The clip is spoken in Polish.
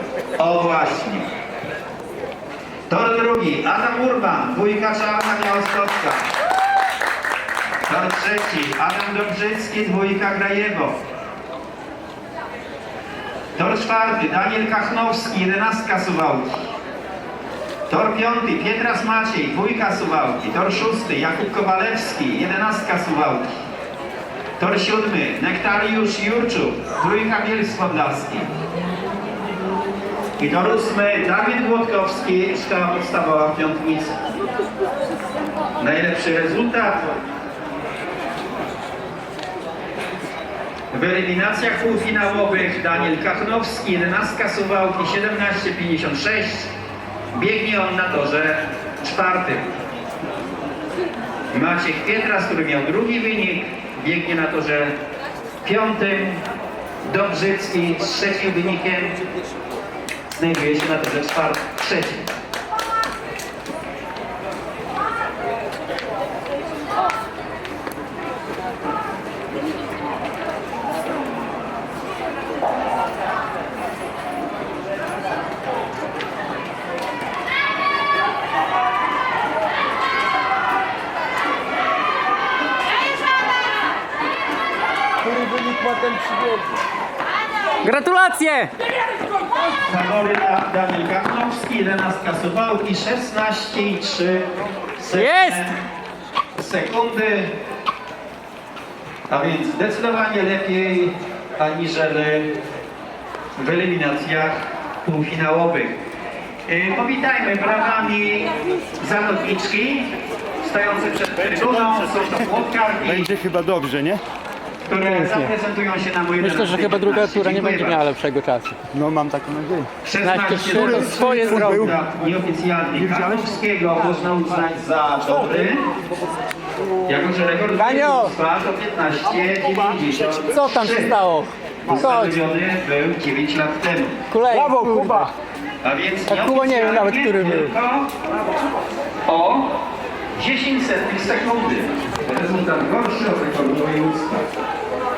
O właśnie. Tor drugi, Adam Urban, dwójka Czarna Białostocka. Tor trzeci, Adam Dobrzycki, dwójka Grajewo. Tor czwarty, Daniel Kachnowski, jedenastka Suwałki. Tor piąty, Pietras Maciej, dwójka Suwałki. Tor szósty, Jakub Kowalewski, jedenastka Suwałki. Tor siódmy, Nektariusz Jurczuk, trójka Bielsk Podlaski. I tor ósmy, Dawid Głodkowski, szkoła podstawowa w Piątnicy. Najlepszy rezultat w eliminacjach półfinałowych Daniel Kachnowski, 11 Suwałki, 17,56. Biegnie on na torze czwartym. Maciek Pietras, który miał drugi wynik, biegnie na torze piątym. Dobrzycki z trzecim wynikiem znajduje się na torze czwartym, trzecim. Ten przybiegły? Gratulacje! Faworyta Daniel Kachnowski, 11 Suwałki, 16,3 Jest! sekundy. A więc zdecydowanie lepiej aniżeli w eliminacjach półfinałowych. Yy, Powitajmy brawami zawodniczki stojące przed trybuną. Są to płotkarki, Będzie chyba dobrze, nie? Które zaprezentują się na Myślę, że chyba druga tura nie będzie miała lepszego czasu. No mam taką nadzieję. 16 Który to swoje zrobił. rezultat nieoficjalny Karnowskiego można uznać za dobry. Jako, że rekord to 15,90. Co tam się stało? Chodź, Ustanowiony był 9 lat temu. kolej. Brawo, Kuba! A więc Tak, Kuba nie wiem nawet, który był. tylko o 10 setnych sekundy. Rezultat gorszy od rekordu województwa.